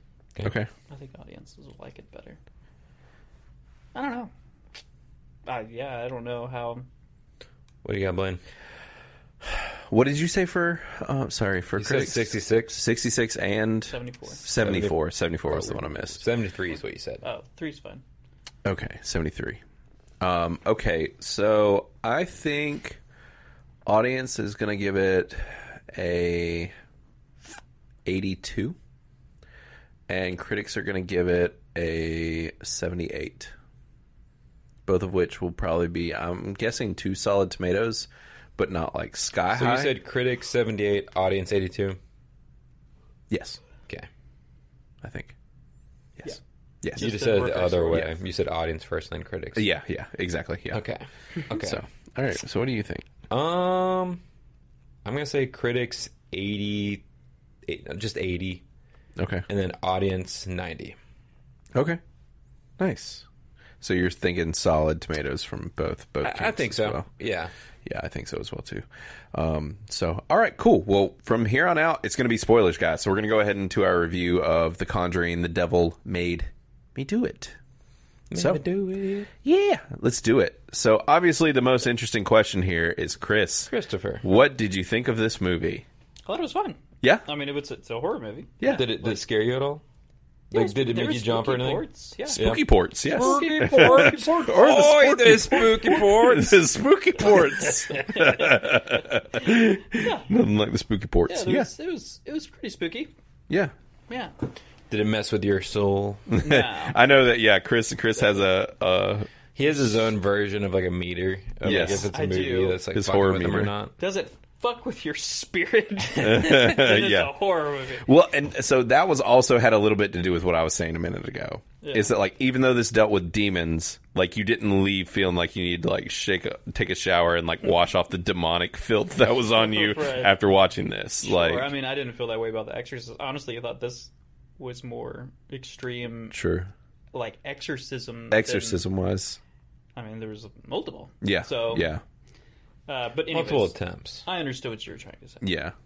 Okay. I think audiences will like it better. I don't know. Uh, yeah, I don't know how. What do you got, Blaine? What did you say for? Uh, sorry for You said critics. 66. Sixty-six and 74. 74. 74 was the one I missed. 73 is what you said. Oh, three's fine. Okay, 73. Um, okay, so I think audience is going to give it a 82 and critics are going to give it a 78. Both of which will probably be I'm guessing two solid tomatoes, but not like sky So high. you said critics 78, audience 82. yes, Okay. I think. Yes. Yes. You Just didn't just said work the out other so way. You said audience first, then critics. yeah, yeah, exactly. Yeah. Okay. Okay. So, all right. So what do you think? Um, I'm gonna say critics 80, eight- no, just 80, Okay. and then audience 90. Okay. Nice. So you're thinking solid tomatoes from both both camps as well. Yeah. Yeah, I think so as well too. Um, so all right, cool. Well, from here on out, it's going to be spoilers, guys. So we're going to go ahead and do our review of The Conjuring: The Devil Made me do it. So, So do it. yeah, let's do it. So obviously, the most interesting question here is Chris. Christopher. What did you think of this movie? I thought it was fun. Yeah, I mean, it was it's a horror movie. yeah. Did it, did it scare you at all? Like, did it There make were you jump or spooky anything? Ports. Yeah. Spooky ports, yes. Spooky ports. or the Oh, Oi, spooky, the ports. the spooky ports. Nothing like the spooky Yeah, ports. there Yeah, Was, it was it was pretty spooky. yeah. Yeah. Did it mess with your soul? Nah. I know that. Yeah, Chris. Chris has a. Uh, He has his own version of like a meter. Of Yes. like if it's a I movie do. that's like His fucking horror with him or meter. not. Does it fuck with your spirit? it's a yeah. horror movie. Well, and so that was also had a little bit to do with what I was saying a minute ago. Is that like even though this dealt with demons, like you didn't leave feeling like you needed to like shake, a, take a shower and like wash off the demonic filth that was on you Right. after watching this. like, or, I mean, I didn't feel that way about The Exorcist. Honestly, I thought this was more extreme, sure. like exorcism. than- Exorcism was. I mean, there was multiple. Yeah. So yeah. Uh, but anyways, Multiple attempts. I understood what you were trying to say. Yeah.